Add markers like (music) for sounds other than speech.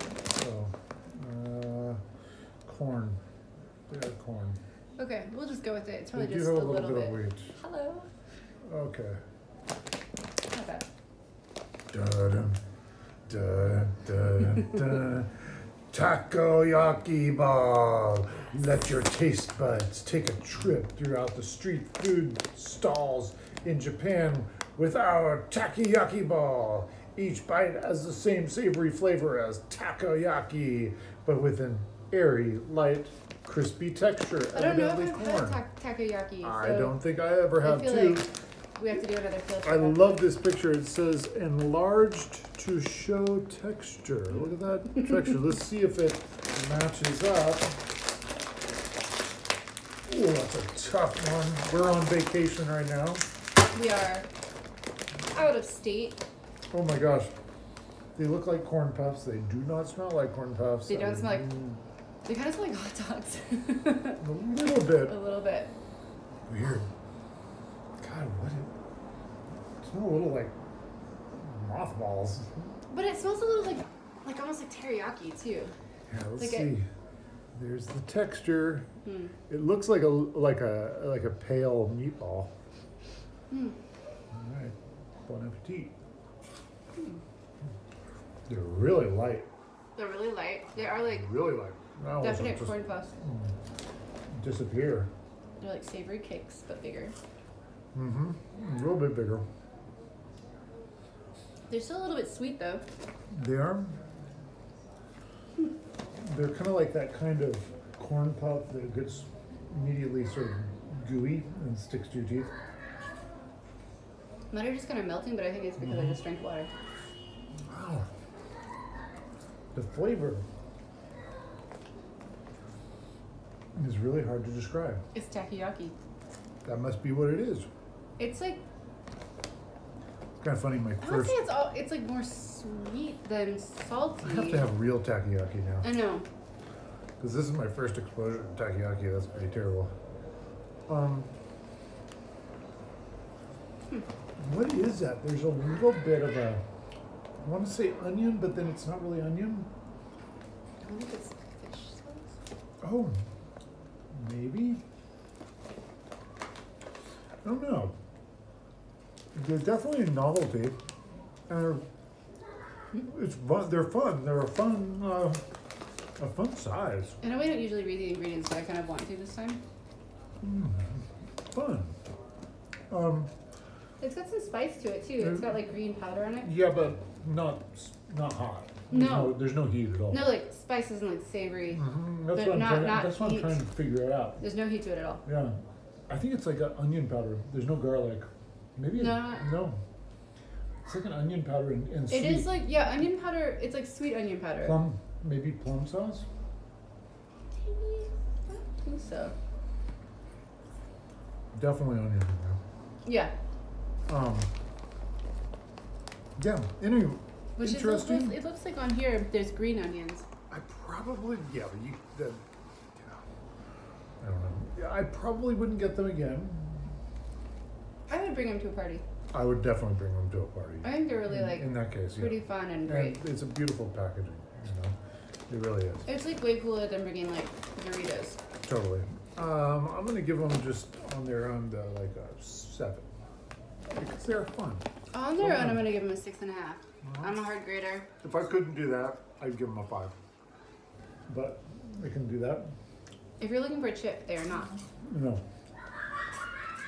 So, uh, corn. They are corn. Okay, we'll just go with it. It's They probably do just have a little bit of wheat. Hello. Okay. Not bad. Dun, dun, dun, dun. Takoyaki ball. Let your taste buds take a trip throughout the street food stalls in Japan with our takoyaki ball. Each bite has the same savory flavor as takoyaki, but with an airy, light, crispy texture. I don't know if I've corn. had ta- takoyaki. I so don't think I ever I have feel too. like we have to do another field I trip. love this picture. It says enlarged to show texture. Look at that (laughs) texture. Let's see if it matches up. Oh, that's a tough one. We're on vacation right now. We are out of state. Oh my gosh. They look like corn puffs. They do not smell like corn puffs. They don't smell like- They kind of smell like hot dogs. (laughs) a little bit a little bit. weird. God, what? It, it smells a little like mothballs. But it smells a little like, like almost like teriyaki too. Yeah, let's Like see. a- There's the texture. Hmm. It looks like a like a like a pale meatball. Hmm. All right, bon appetit. They're really light, They're really light. They are like really light. Now definite just corn puffs. disappear. They're like savory cakes, but bigger. Mm-hmm. A little bit bigger. They're still a little bit sweet though. They are. They're kind of like that kind of corn puff that gets immediately sort of gooey and sticks to your teeth. Mine are just kind of melting, but I think it's because I just drank water. Wow. The flavor is really hard to describe. It's takoyaki. That must be what it is. It's like It's kind of funny. My I would first, say it's all. It's like more sweet than salty. I have to have real takoyaki now I know. because this is my first exposure to takoyaki. That's pretty terrible. Um, what is that? There's a little bit of a. I want to say onion, but then it's not really onion. I wonder if it's fish sauce. Oh, maybe. I don't know. They're definitely a novelty, and it's fun. They're fun. They're a fun, uh, a fun size. I know we don't usually read the ingredients, but I kind of want to this time. Fun. Um, It's got some spice to it too. It's got like green powder on it. yeah, but not not hot. There's No. there's no heat at all. No, like spices and like savory. Mhm, That's But what I'm not- trying. not that's what I'm trying to figure it out. There's no heat to it at all. Yeah, I think it's like an onion powder. There's no garlic. Maybe it- No. no. It's like an onion powder and, and sweet. is like yeah, onion powder. It's like sweet onion powder. plum, maybe plum sauce. Maybe. I don't think so. Definitely onion. Yeah. Yeah. Um. Yeah. Anyway, Which is interesting. it looks like on here there's green onions. I probably yeah, but you that. Yeah. I don't know. Yeah, I probably wouldn't get them again. I would bring them to a party. I would definitely bring them to a party. I think they're really in, like in that case, yeah. pretty fun and great. And it's a beautiful packaging. You know, it really is. It's like way cooler than bringing like Doritos. Totally. Um, I'm gonna give them just on their own the, like a seven because they're fun. On their own, I'm gonna give them a six and a half. I'm a hard grader. If I couldn't do that, I'd give them a five. But I can do that. If you're looking for a chip, they are not. No.